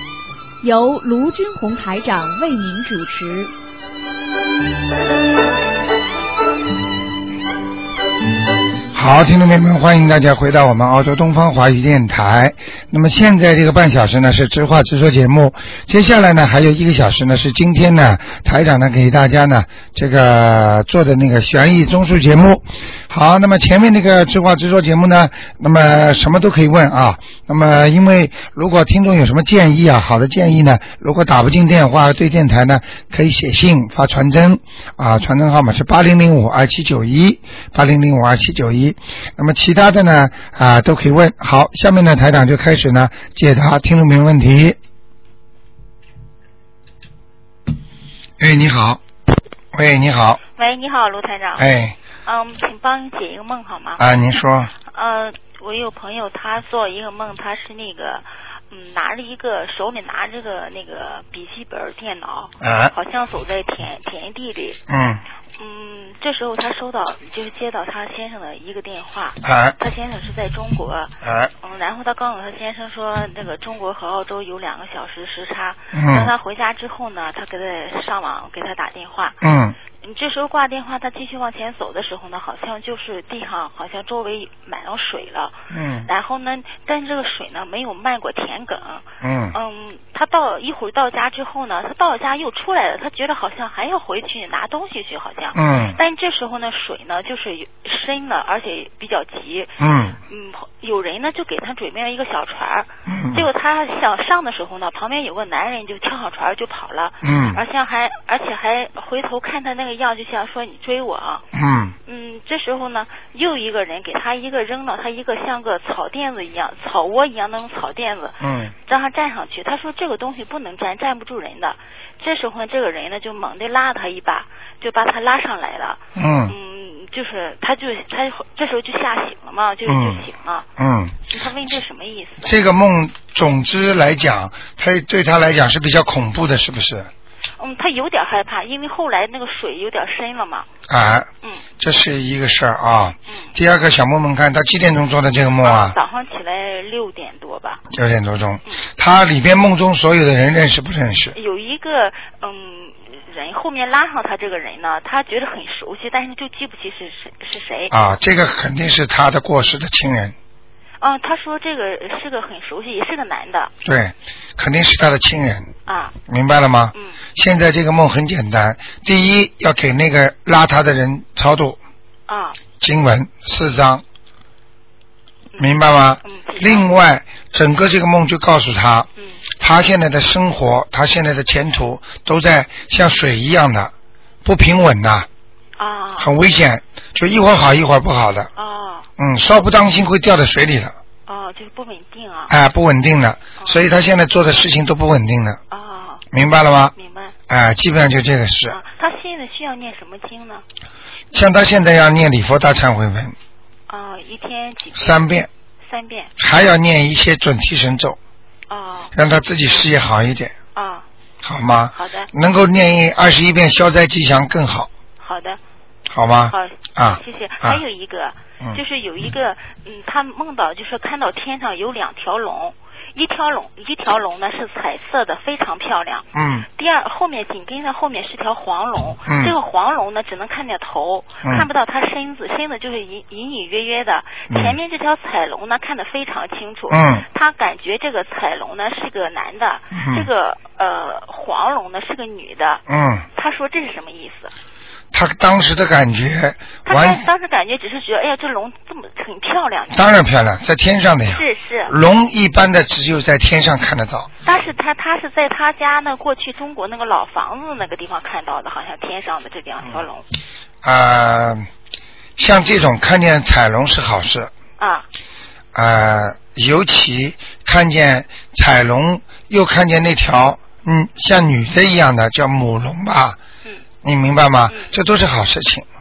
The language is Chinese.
由卢军红台长为您主持。好，听众朋友们，欢迎大家回到我们澳洲东方华语电台。那么现在这个半小时呢是直话直说节目，接下来呢还有一个小时呢是今天呢台长呢给大家呢这个呃做的那个悬疑综述节目。好，那么前面那个直话直说节目呢，那么什么都可以问啊。那么因为如果听众有什么建议啊，好的建议呢，如果打不进电话对电台呢，可以写信发传真啊，传真号码是八零零五二七九一八零零五二七九一。那么其他的呢啊都可以问。好，下面呢台长就开始呢解答听众朋友问题。哎，你好，喂，你好，喂，你好，卢台长。哎嗯，请帮你解一个梦好吗？啊，您说，呃，我有朋友他做一个梦，他是那个，嗯，拿着一个手里拿着个那个笔记本电脑，啊，好像走在田田地里。嗯，嗯，这时候他收到就是接到他先生的一个电话，啊他先生是在中国，啊，嗯，然后他告诉他先生说，那个中国和澳洲有两个小时时差。嗯让他回家之后呢，他给他上网给他打电话，嗯你这时候挂电话，他继续往前走的时候呢，好像就是地上好像周围满了水了，嗯然后呢，但是这个水呢没有漫过田埂。嗯嗯，他到一会儿到家之后呢，他到了家又出来了，他觉得好像还要回去拿东西去，好像。嗯但这时候呢，水呢就是深了，而且比较急。嗯嗯，有人呢就给他准备了一个小船儿，嗯，结果他想上的时候呢，旁边有个男人就跳上船儿就跑了。嗯而像还而且还回头看他那个样，就像说你追我啊。嗯嗯，这时候呢，又一个人给他一个扔了他一个像个草垫子一样、草窝一样那种草垫子，嗯让他站上去。他说这个东西不能站，站不住人的。这时候呢，这个人呢就猛地拉他一把，就把他拉上来了。嗯嗯，就是他就他就这时候就吓醒了嘛，就就嗯醒了。嗯，他问这什么意思？这个梦，总之来讲，他对他来讲是比较恐怖的，是不是？嗯，他有点害怕，因为后来那个水有点深了嘛。啊，嗯这是一个事儿啊。嗯。第二个，小梦梦看他几点钟做的这个梦啊？早上起来六点多吧，九点多钟。他里边梦中所有的人认识不认识？有一个嗯人后面拉上他这个人呢，他觉得很熟悉，但是就记不起是是是谁。啊，这个肯定是他的过世的亲人，嗯，他说这个是个很熟悉，也是个男的对，肯定是他的亲人，啊，明白了吗？嗯现在这个梦很简单，第一要给那个拉他的人超度啊，经文四章，嗯明白吗？嗯，另外，整个这个梦就告诉他，嗯他现在的生活，他现在的前途都在像水一样的不平稳呐、啊很危险，就一会儿好一会儿不好的，啊嗯，稍不当心会掉到水里的，啊，就是不稳定啊哎、不稳定的，所以他现在做的事情都不稳定的，啊，明白了吗？明白哎、基本上就这个事。啊。他现在需要念什么经呢？像他现在要念礼佛大忏悔文啊，一天几遍？三遍，三遍还要念一些准提神咒，啊让他自己事业好一点，啊，好吗？好的能够念一二十一遍消灾吉祥更好，好的。好吗？好啊谢谢。啊还有一个，嗯就是有一个，嗯，他梦到就是看到天上有两条龙，一条龙一条龙呢是彩色的，非常漂亮。嗯第二，后面紧跟着后面是条黄龙，嗯这个黄龙呢只能看见头，嗯看不到它身子，身子就是隐隐隐约约的。嗯前面这条彩龙呢看得非常清楚，嗯他感觉这个彩龙呢是个男的，嗯这个呃黄龙呢是个女的。嗯，他说这是什么意思？他当时的感觉他当完，当时感觉只是觉得，哎呀，这龙这么很漂亮，嗯当然漂亮，在天上的呀。是是，龙一般的只有在天上看得到，但是他他是在他家那过去中国那个老房子那个地方看到的，好像天上的这两条龙、呃，像这种看见彩龙是好事，啊，呃，尤其看见彩龙，又看见那条，嗯，像女的一样的叫母龙吧，嗯你明白吗嗯？这都是好事情，